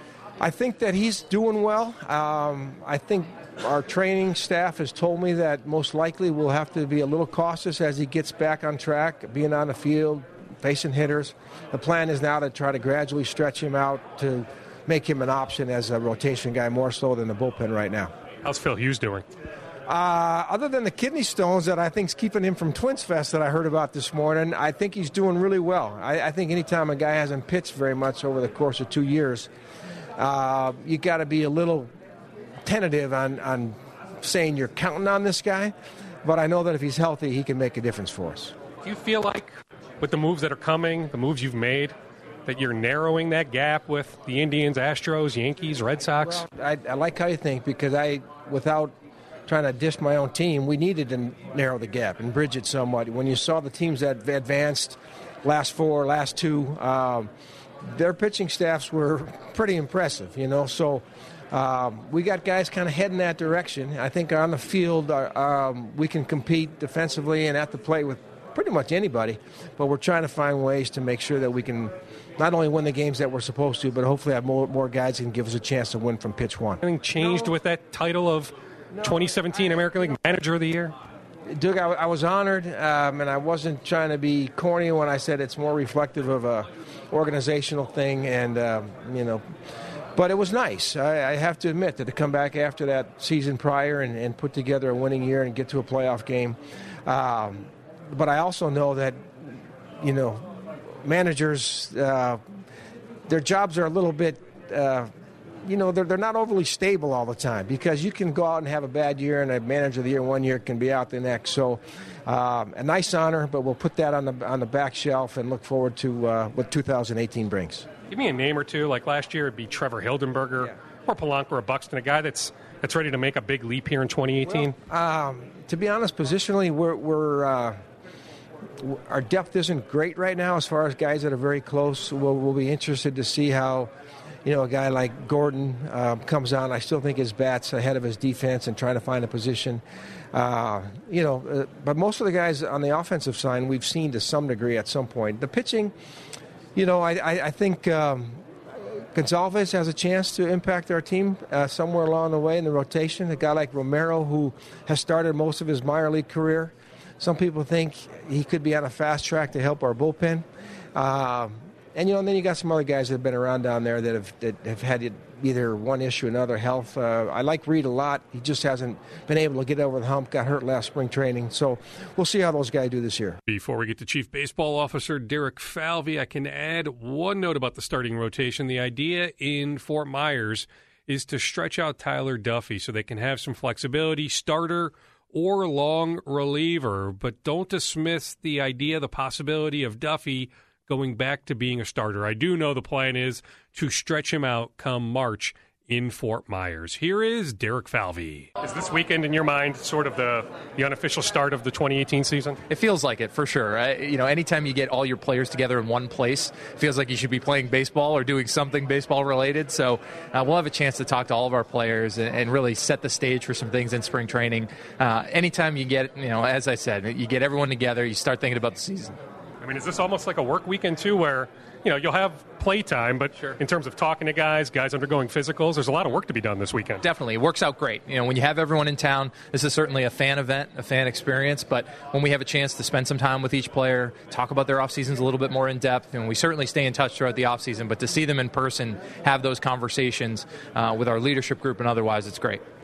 I think that he's doing well. Um, I think our training staff has told me that most likely we'll have to be a little cautious as he gets back on track, being on the field, facing hitters. The plan is now to try to gradually stretch him out to make him an option as a rotation guy more so than the bullpen right now. How's Phil Hughes doing? Uh, other than the kidney stones that I think is keeping him from Twins Fest that I heard about this morning, I think he's doing really well. I, I think anytime a guy hasn't pitched very much over the course of two years, uh, you got to be a little tentative on, on saying you're counting on this guy. But I know that if he's healthy, he can make a difference for us. Do you feel like, with the moves that are coming, the moves you've made, that you're narrowing that gap with the Indians, Astros, Yankees, Red Sox? I, I like how you think because I, without trying to dish my own team, we needed to narrow the gap and bridge it somewhat. When you saw the teams that advanced last four, last two, um, their pitching staffs were pretty impressive, you know. So um, we got guys kind of heading that direction. I think on the field, uh, um, we can compete defensively and at the plate with pretty much anybody, but we're trying to find ways to make sure that we can not only win the games that we're supposed to, but hopefully have more, more guys that can give us a chance to win from pitch one. Anything changed no. with that title of 2017 American League Manager of the Year? Doug, I, I was honored, um, and I wasn't trying to be corny when I said it's more reflective of a organizational thing, and um, you know. But it was nice. I, I, have to admit that to come back after that season prior and, and put together a winning year and get to a playoff game. Um, but I also know that, you know, managers, uh, their jobs are a little bit, uh, you know, they're, they're not overly stable all the time because you can go out and have a bad year and a manager of the year one year can be out the next. So, um, a nice honor, but we'll put that on the on the back shelf and look forward to uh, what 2018 brings. Give me a name or two. Like last year, it'd be Trevor Hildenberger yeah. or Polanco or Buxton, a guy that's that's ready to make a big leap here in 2018. Well, um, to be honest, positionally, we're, we're uh, our depth isn't great right now as far as guys that are very close. We'll, we'll be interested to see how, you know, a guy like Gordon uh, comes on. I still think his bat's ahead of his defense and trying to find a position. Uh, you know, uh, but most of the guys on the offensive side we've seen to some degree at some point. The pitching, you know, I, I, I think. Um, Gonsalves has a chance to impact our team uh, somewhere along the way in the rotation. A guy like Romero, who has started most of his minor league career, some people think he could be on a fast track to help our bullpen. Um, and you know, and then you got some other guys that have been around down there that have that have had either one issue or another health. Uh, I like Reed a lot. He just hasn't been able to get over the hump. Got hurt last spring training, so we'll see how those guys do this year. Before we get to Chief Baseball Officer Derek Falvey, I can add one note about the starting rotation. The idea in Fort Myers is to stretch out Tyler Duffey so they can have some flexibility. Starter or long reliever, but don't dismiss the idea, the possibility of Duffey going back to being a starter. I do know the plan is to stretch him out come March in Fort Myers. Here is Derek Falvey. Is this weekend in your mind sort of the, the unofficial start of the 2018 season? It feels like it for sure. I, you know, anytime you get all your players together in one place, it feels like you should be playing baseball or doing something baseball related. So uh, we'll have a chance to talk to all of our players and, and really set the stage for some things in spring training. Uh, anytime you get, you know, as I said, you get everyone together, you start thinking about the season. I mean, is this almost like a work weekend too, where you know you'll have play time, but sure. in terms of talking to guys, guys undergoing physicals, there's a lot of work to be done this weekend. Definitely, it works out great. You know, when you have everyone in town, this is certainly a fan event, a fan experience. But when we have a chance to spend some time with each player, talk about their off seasons a little bit more in depth, and we certainly stay in touch throughout the off season. But to see them in person, have those conversations uh, with our leadership group and otherwise, it's great.